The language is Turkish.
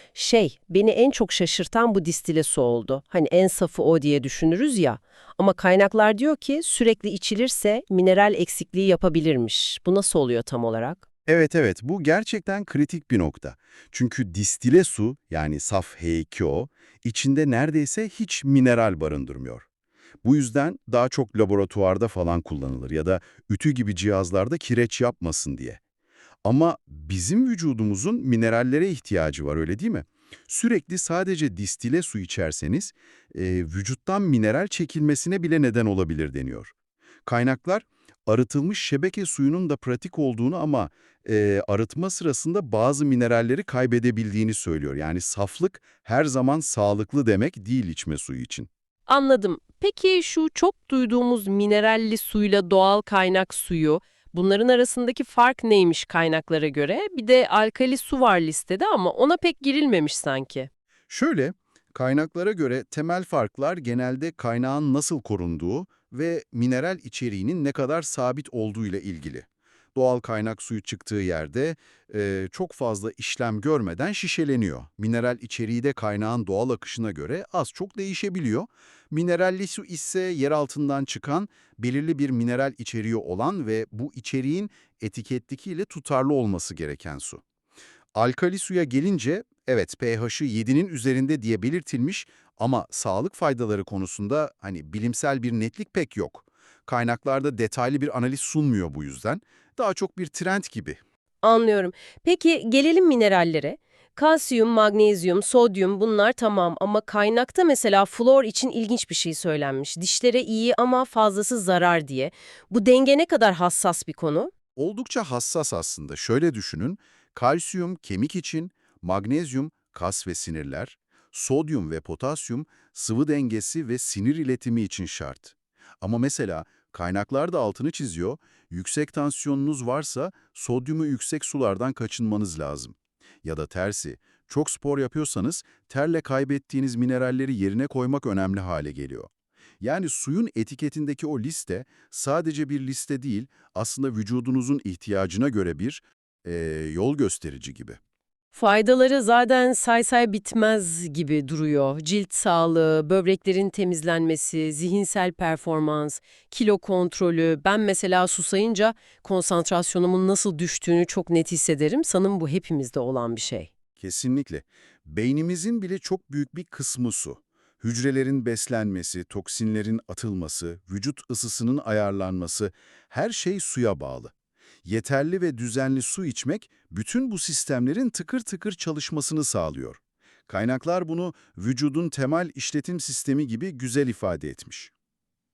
Şey, beni en çok şaşırtan bu distile su oldu. Hani en safı o diye düşünürüz ya. Ama kaynaklar diyor ki sürekli içilirse mineral eksikliği yapabilirmiş. Bu nasıl oluyor tam olarak? Evet evet bu gerçekten kritik bir nokta. Çünkü distile su yani saf H2O içinde neredeyse hiç mineral barındırmıyor. Bu yüzden daha çok laboratuvarda falan kullanılır ya da ütü gibi cihazlarda kireç yapmasın diye. Ama bizim vücudumuzun minerallere ihtiyacı var öyle değil mi? Sürekli sadece distile su içerseniz e, vücuttan mineral çekilmesine bile neden olabilir deniyor. Kaynaklar arıtılmış şebeke suyunun da pratik olduğunu ama e, arıtma sırasında bazı mineralleri kaybedebildiğini söylüyor. Yani saflık her zaman sağlıklı demek değil içme suyu için. Anladım. Peki şu çok duyduğumuz mineralli suyla doğal kaynak suyu, bunların arasındaki fark neymiş kaynaklara göre? Bir de alkali su var listede ama ona pek girilmemiş sanki. Şöyle, kaynaklara göre temel farklar genelde kaynağın nasıl korunduğu ve mineral içeriğinin ne kadar sabit olduğu ile ilgili. Doğal kaynak suyu çıktığı yerde e, çok fazla işlem görmeden şişeleniyor. Mineral içeriği de kaynağın doğal akışına göre az çok değişebiliyor. Mineralli su ise yer altından çıkan, belirli bir mineral içeriği olan ve bu içeriğin etikettekiyle tutarlı olması gereken su. Alkali suya gelince evet pH'ı 7'nin üzerinde diye belirtilmiş ama sağlık faydaları konusunda hani bilimsel bir netlik pek yok. Kaynaklarda detaylı bir analiz sunmuyor bu yüzden. Daha çok bir trend gibi. Anlıyorum. Peki gelelim minerallere. Kalsiyum, magnezyum, sodyum bunlar tamam ama kaynakta mesela flor için ilginç bir şey söylenmiş. Dişlere iyi ama fazlası zarar diye. Bu denge ne kadar hassas bir konu? Oldukça hassas aslında. Şöyle düşünün, kalsiyum kemik için, magnezyum kas ve sinirler, sodyum ve potasyum sıvı dengesi ve sinir iletimi için şart. Ama mesela kaynaklar da altını çiziyor, yüksek tansiyonunuz varsa sodyumu yüksek sulardan kaçınmanız lazım. Ya da tersi, çok spor yapıyorsanız terle kaybettiğiniz mineralleri yerine koymak önemli hale geliyor. Yani suyun etiketindeki o liste sadece bir liste değil, aslında vücudunuzun ihtiyacına göre bir eee, yol gösterici gibi. Faydaları zaten say say bitmez gibi duruyor. Cilt sağlığı, böbreklerin temizlenmesi, zihinsel performans, kilo kontrolü. Ben mesela susayınca konsantrasyonumun nasıl düştüğünü çok net hissederim. Sanırım bu hepimizde olan bir şey. Kesinlikle. Beynimizin bile çok büyük bir kısmı su. Hücrelerin beslenmesi, toksinlerin atılması, vücut ısısının ayarlanması, her şey suya bağlı. Yeterli ve düzenli su içmek, bütün bu sistemlerin tıkır tıkır çalışmasını sağlıyor. Kaynaklar bunu vücudun temel işletim sistemi gibi güzel ifade etmiş.